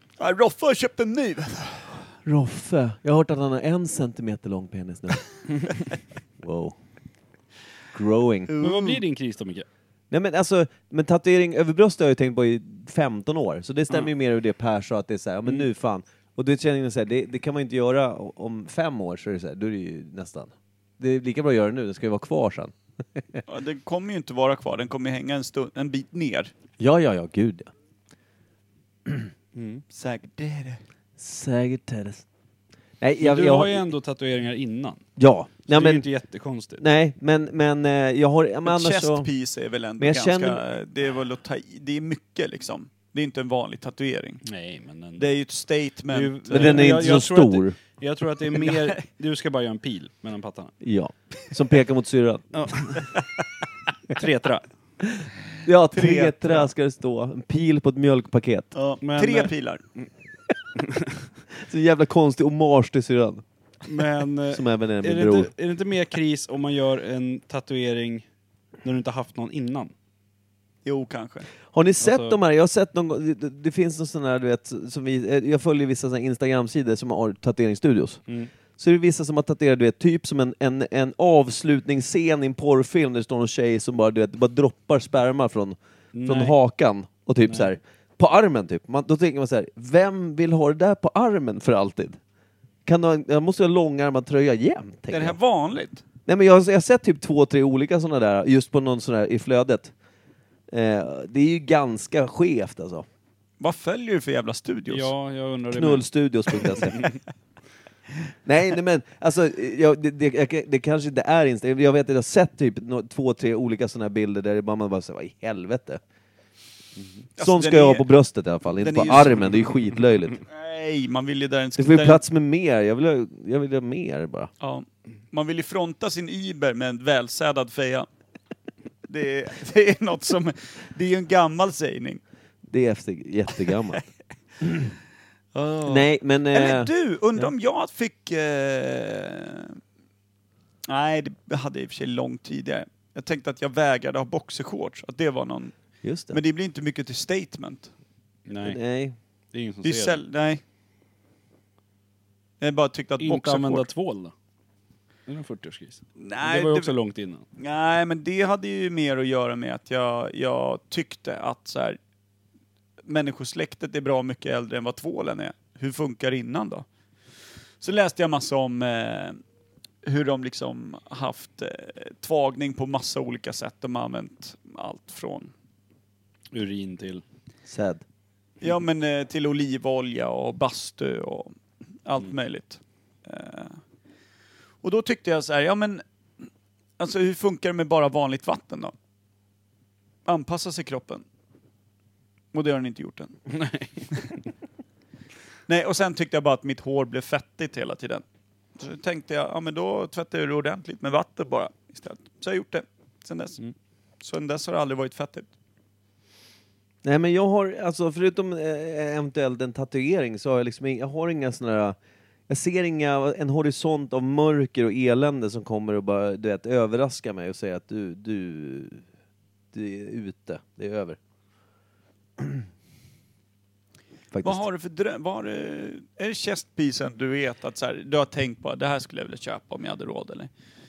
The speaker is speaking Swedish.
Ja, Roffe har köpt en ny! Roffe, jag har hört att han har en centimeter lång penis nu. wow. Growing. Men vad blir din kris då Micke? Nej men alltså, men tatuering över bröstet har jag ju tänkt på i 15 år, så det stämmer ju mer över det Per sa, att det är såhär, ja men nu fan. Och det känner jag såhär, det, det kan man ju inte göra o- om fem år, så är det såhär, då är det ju nästan. Det är lika bra att göra det nu, den ska ju vara kvar sen. Ja, den kommer ju inte vara kvar, den kommer ju hänga en, stund, en bit ner. Ja, ja, ja, gud ja. Säkert det är det. Säkert är det. Nej, jag, Du jag, har ju ändå tatueringar innan. Ja. Så Nej det är ju men, inte jättekonstigt. nej, men, men eh, jag har, ja, men Men annars chest så... piece är väl ändå Men jag ganska... känner- Det är väl att ta i, Det är mycket liksom. Det är inte en vanlig tatuering. Nej, men en... Det är ju ett statement. Det Men den är Jag- inte jag så tror att det- stor. Jag tror att det är mer... Du ska bara göra en pil mellan pattarna. Ja. Som pekar mot syrran. Tretra. Ja, tetra ska det stå. En pil på ett mjölkpaket. Ja, Men- eh, eh, tre pilar. Mm. Så jävla konstig hommage till syrran. Men... eh, Som även är är, min det bror. inte, är det inte mer kris om man gör en tatuering när du inte haft någon innan? Jo, kanske. Har ni sett Alltså- de här? Jag har sett någon gång- det, det finns någon sån här, du vet, som vi, eh, jag följer vissa såna här Instagram-sidor som har tatueringsstudios. Mm. Så är det vissa som har tatuerat, du vet, typ som en, en, en avslutningsscen i en porrfilm där det står någon tjej som bara, du vet, bara droppar sperma från, från Nej. hakan och typ så här på armen typ. Man, då tänker man så här, vem vill ha det där på armen för alltid? Kan du, ha en- jag måste ha en långärmad tröja jämt. Är tänker det här jag. vanligt? Nej, men jag, har- jag har sett typ två, tre olika sådana där, just på någon sån här i flödet. Eh, det är ju ganska skevt alltså. Vad följer du för jävla studios? Ja, jag undrar det. med. Knullstudios.se. nej, nej men alltså, jag, det, det, jag, det kanske inte är Instagram. Jag vet att jag har sett typ nå- två, tre olika sådana här bilder där man bara säger vad i helvete? Alltså, Sån den ska jag ha är- på bröstet i alla fall, inte den på är ju så- armen, det är ju skitlöjligt. Nej, man vill ju där den Det ska... får ju Där, plats med mer, jag vill ha, jag vill ha mer bara. ja. Man vill ju fronta sin Iber med en välsädad feja. Det är, det är något som... Det är ju en gammal sägning. Det är efter, jättegammalt. Oh. Nej men... Eh, Eller du, undrar om jag fick... Eh... Nej, det hade jag i och för sig långt tidigare. Jag tänkte att jag vägrade ha boxershorts, att det var någon... just det. Men det blir inte mycket till statement. Nej, nej. det är ingen som Det är ser det. säll... Nej. Jag bara tyckte att Inte använda boxershorts... tvål då? Det är en 40-årskris. Nej, det var ju också långt innan. nej, men det hade ju mer att göra med att jag, jag tyckte att så här, människosläktet är bra mycket äldre än vad tvålen är. Hur funkar det innan då? Så läste jag massa om eh, hur de liksom haft eh, tvagning på massa olika sätt. De har använt allt från Urin till... Sad. ja, men, eh, till olivolja och bastu och allt möjligt. Eh, och då tyckte jag så här, ja men alltså hur funkar det med bara vanligt vatten då? Anpassa sig kroppen. Och det har den inte gjort än. Nej. Nej, och sen tyckte jag bara att mitt hår blev fettigt hela tiden. Så tänkte jag, ja men då tvättar jag det ordentligt med vatten bara istället. Så jag har gjort det sen dess. Sen dess har det aldrig varit fettigt. Nej men jag har, alltså förutom eh, eventuellt en tatuering så har jag liksom ing- jag har inga såna där, jag ser inga, en horisont av mörker och elände som kommer och bara, du vet, överraska mig och säga att du, du, du är ute, det är över. Faktiskt. Vad har du för dröm? Vad har du, är det chestpisen du vet att så här, du har tänkt på det här skulle jag vilja köpa om jag hade råd eller?